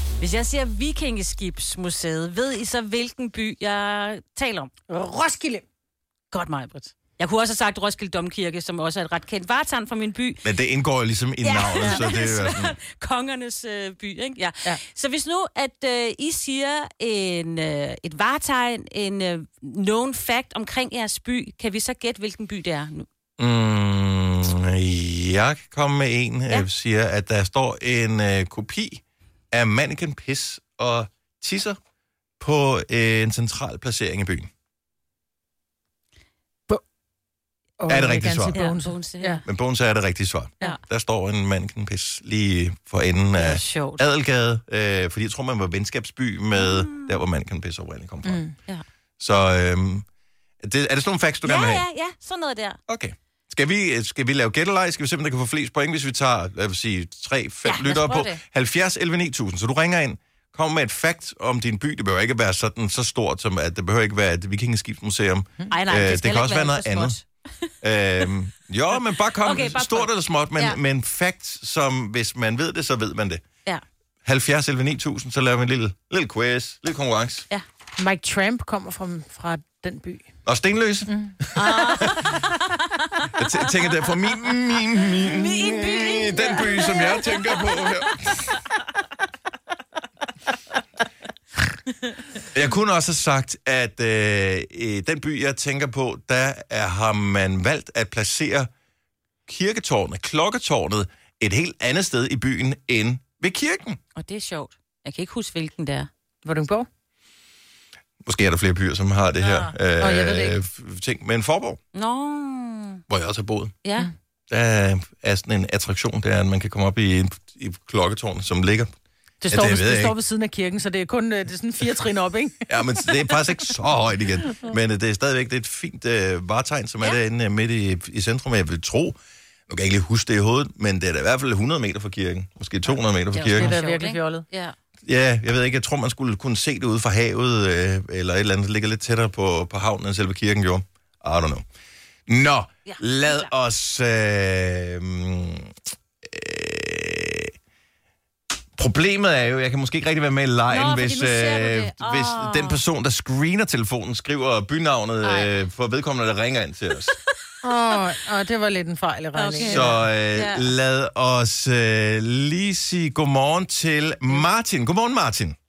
Hvis jeg siger Vikingeskibsmuseet, ved I så, hvilken by jeg taler om? Roskilde. Godt, Majbrit. Jeg kunne også have sagt Roskilde Domkirke, som også er et ret kendt vartegn fra min by. Men det indgår ligesom i navnet, så det er jo sådan, Kongernes øh, by, ikke? Ja. ja. Ja. Så hvis nu, at øh, I siger en, øh, et vartegn, en øh, known fact omkring jeres by, kan vi så gætte, hvilken by det er nu? mm, jeg kan komme med en, Ja. ja. øh, siger, at der står en øh, kopi af mannequin pis og tisser på øh, en central placering i byen. Oh, Er det rigtigt svar? Ja, Bones. Bogense. Ja. Men bogen så er det rigtige svar. Ja. Der står en mannequin pis lige for enden Det er af sjovt. Adelgade, øh, fordi jeg tror, man var venskabsby med mm. der, hvor mannequin pis oprindeligt kom fra. Mm. Ah. Ja. Så øh, det, er det sådan nogle facts, du Ja, gerne vil have? ja, ja. Sådan noget der. Okay. Skal vi, øh, skal vi lave gættelej? Skal vi se, om der kan få flest point, hvis vi tager, lad os sige, 3-5 Ja, lad os ja, lyttere prøve på? det. 70 11 9000. Så du ringer ind, kom med et fakt om din by. Det behøver ikke være sådan så stort, som at det behøver ikke være et vikingeskibsmuseum. Hmm. Ej, nej, Øh, det, det skal kan heller også ikke være noget så andet. småt. øhm, jo, men bare kom, Okay, okay, bare bare stort kom. eller småt, men, Ja. ja. men fakt, som hvis man ved det, så ved man det. Ja. 70 11 9000, så laver vi en lille, lille quiz, lille konkurrence. Mike Tramp kommer fra, fra den by. Og stenløse. Mm. jeg tæ- tænker, det er fra min, min, min, min by. Den by, som jeg tænker på her. Jeg kunne også have sagt, at øh, i den by, jeg tænker på, der er, har man valgt at placere kirketårnet, klokketårnet, et helt andet sted i byen end ved kirken. Og det er sjovt. Jeg kan ikke huske, hvilken det er. Vordingborg? Måske er der flere byer, som har det her Nå, jeg ved det øh, ikke. f- ting. Men Forborg, Nå, hvor jeg også har boet, ja. der er sådan en attraktion, der er, at man kan komme op i, i klokketårnet, som ligger. Det står, det ja, det ved ved, det jeg står ikke. ved siden af kirken, så det er kun øh, det er sådan fire trin op, ikke? Ja, men det er faktisk ikke så højt igen. Men øh, det er stadigvæk det er et fint øh, varetegn, som er ja. derinde øh, midt i, i centrum. Jeg vil tro, nu kan jeg ikke lige huske det i hovedet, men det er da i hvert fald 100 meter fra kirken. Måske 200 meter Det er fra også Det kirken. lidt er sjovt, virkelig ikke? fjollet. ja. Ja, jeg ved ikke, jeg tror, man skulle kunne se det ude fra havet, øh, eller et eller andet, der ligger lidt tættere på, på havnen, end selve kirken gjorde. I don't know. Nå, Ja, ja, lad helt os... Øh, mm, øh, problemet er jo, jeg kan måske ikke rigtig være med i lejen, Nå, fordi hvis, nu øh, ser du det. hvis Åh. den person, der screener telefonen, skriver bynavnet Ej. øh, for vedkommende, der ringer ind til os. Åh, oh, oh, det var lidt en fejl i regningen. Okay. Okay. Så Så... øh, Ja. lad os øh, lige sige godmorgen til Martin. Godmorgen, Martin.